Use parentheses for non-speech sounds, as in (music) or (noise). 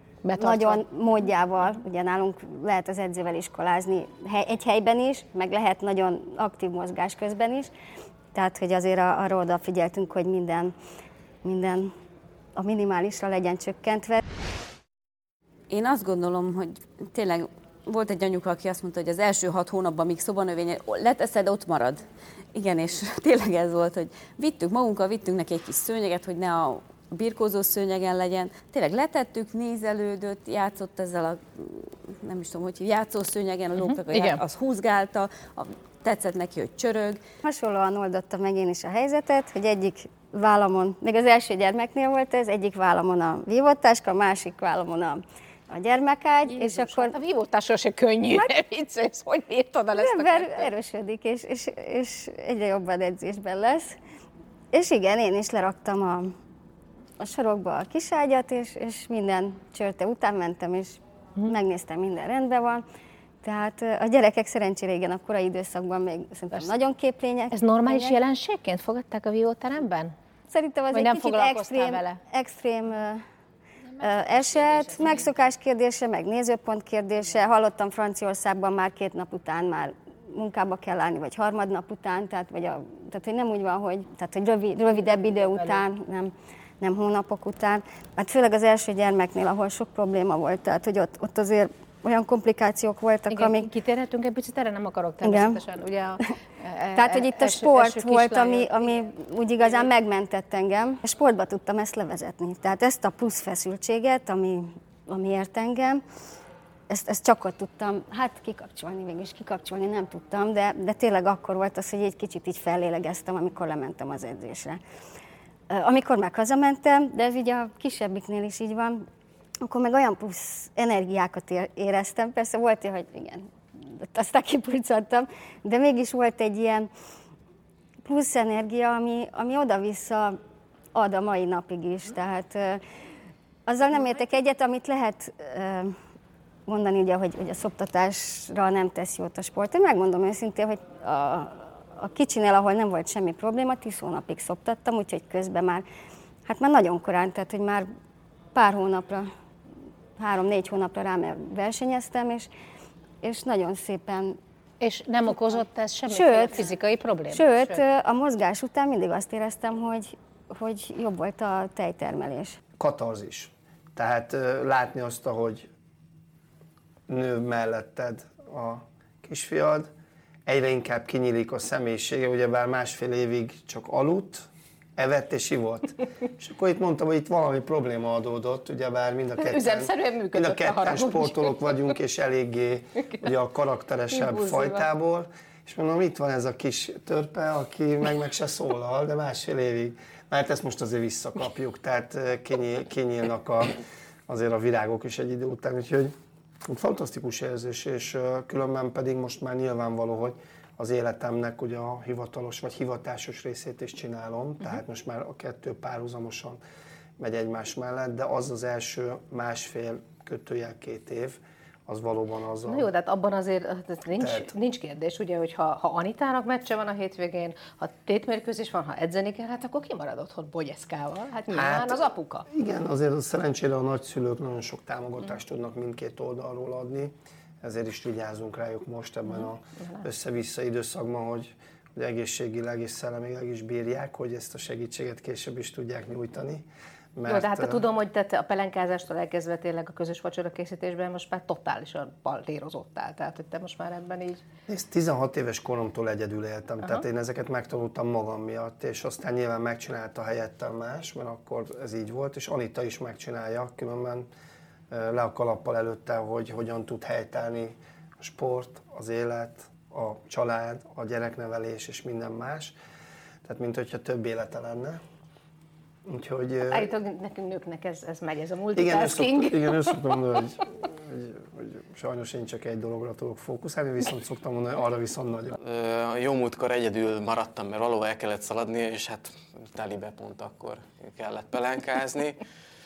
Betartva. nagyon módjával, ugye nálunk lehet az edzővel iskolázni egy helyben is, meg lehet nagyon aktív mozgás közben is, tehát hogy azért a- arra odafigyeltünk, hogy minden, minden a minimálisra legyen csökkentve. Én azt gondolom, hogy tényleg volt egy anyuka, aki azt mondta, hogy az első hat hónapban, míg szobanövénye leteszed, ott marad. Igen, és (laughs) tényleg ez volt, hogy vittük magunkkal, vittünk neki egy kis szőnyeget, hogy ne a birkózó szőnyegen legyen. Tényleg letettük, nézelődött, játszott ezzel a, nem is tudom, hogy játszó szőnyegen, a lógtak, igen. az húzgálta, a, tetszett neki, hogy csörög. Hasonlóan oldottam meg én is a helyzetet, hogy egyik vállamon, még az első gyermeknél volt ez, egyik vállamon a vívottáska, a másik vállamon a, a gyermekágy, és akkor A vívótásra se könnyű, ne viccelsz, hogy bírtad el ezt az a ember kettőt? erősödik, és, és, és egyre jobban edzésben lesz. És igen, én is leraktam a, a sarokba a kiságyat, és, és minden csörte után mentem, és megnéztem, minden rendben van. Tehát a gyerekek szerencsére igen, a korai időszakban még szerintem nagyon képlények. Ez normális lények. jelenségként fogadták a vívóteremben? Szerintem az Vagy egy nem kicsit extrém, vele? extrém eset, megszokás kérdése, meg nézőpont kérdése. Hallottam Franciaországban már két nap után már munkába kell állni, vagy harmadnap után, tehát, vagy a, tehát hogy nem úgy van, hogy, tehát, hogy rövid, rövidebb idő után, nem, nem hónapok után. Hát főleg az első gyermeknél, ahol sok probléma volt, tehát hogy ott, ott azért olyan komplikációk voltak, Igen, amik... kitérhetünk egy picit, erre nem akarok természetesen. Ugye a, (laughs) e- Tehát, hogy itt a első- sport első volt, ami, ami úgy igazán megmentett engem. A sportba tudtam ezt levezetni. Tehát ezt a plusz feszültséget, ami, ami ért engem, ezt, ezt csak ott tudtam, hát kikapcsolni, végül is kikapcsolni nem tudtam, de, de tényleg akkor volt az, hogy egy kicsit így fellélegeztem, amikor lementem az edzésre. Amikor meg hazamentem, de ez ugye a kisebbiknél is így van, akkor meg olyan plusz energiákat ér- éreztem. Persze volt olyan, hogy igen, aztán kipurcanttam, de mégis volt egy ilyen plusz energia, ami, ami oda-vissza ad a mai napig is. Tehát azzal nem értek egyet, amit lehet mondani, ugye, hogy, hogy a szoptatásra nem tesz jót a sport. Én megmondom őszintén, hogy a, a kicsinél, ahol nem volt semmi probléma, tíz hónapig szoptattam, úgyhogy közben már, hát már nagyon korán, tehát hogy már pár hónapra, három-négy hónapra rám versenyeztem, és, és nagyon szépen És nem okozott ez semmiféle Sőt, fizikai problémát? Sőt, a mozgás után mindig azt éreztem, hogy, hogy jobb volt a tejtermelés. Katarzis. Tehát látni azt, hogy nő melletted a kisfiad, egyre inkább kinyílik a személyisége, ugyebár másfél évig csak aludt, evett és ivott. És akkor itt mondtam, hogy itt valami probléma adódott, ugyebár mind a ketten, mind a a ketten haragudj. sportolók vagyunk, és eléggé ugye a karakteresebb Impulzívak. fajtából. És mondom, itt van ez a kis törpe, aki meg meg se szólal, de másfél évig. Mert ezt most azért visszakapjuk, tehát eh, kinyíl, kinyílnak a, azért a virágok is egy idő után, úgyhogy fantasztikus érzés, és eh, különben pedig most már nyilvánvaló, hogy az életemnek ugye a hivatalos vagy hivatásos részét is csinálom, tehát most már a kettő párhuzamosan megy egymás mellett, de az az első másfél kötőjel két év, az valóban az a... Na jó, de hát abban azért hát ez nincs, Tehát- nincs kérdés, ugye, hogy ha, ha Anitának meccse van a hétvégén, ha tétmérkőzés van, ha edzeni kell, hát akkor kimarad otthon bogyeszkával. Hát nyilván Hát- az apuka. Igen, azért szerencsére a nagyszülők nagyon sok támogatást tudnak mindkét oldalról adni, ezért is vigyázunk rájuk most ebben a össze-vissza időszakban, hogy, hogy egészségileg és szellemileg is bírják, hogy ezt a segítséget később is tudják nyújtani, Mert, Jó, de hát tudom, hogy te a pelenkázástól elkezdve tényleg a közös vacsora készítésben most már totálisan paltérozottál, tehát hogy te most már ebben így... Nézd, 16 éves koromtól egyedül éltem, Aha. tehát én ezeket megtanultam magam miatt, és aztán nyilván megcsinálta helyettem más, mert akkor ez így volt, és Anita is megcsinálja, különben le a kalappal előtte, hogy hogyan tud helytállni a sport, az élet, a család, a gyereknevelés és minden más. Tehát, mint hogyha több élete lenne. Úgyhogy... Állítólag nekünk nőknek ez, ez megy, ez a multitasking. Igen, (laughs) igen, ezt szoktam mondani, hogy, hogy, hogy, sajnos én csak egy dologra tudok fókuszálni, viszont szoktam mondani, arra viszont nagyon. A jó múltkor egyedül maradtam, mert valahol el kellett szaladni, és hát telibe pont akkor kellett pelenkázni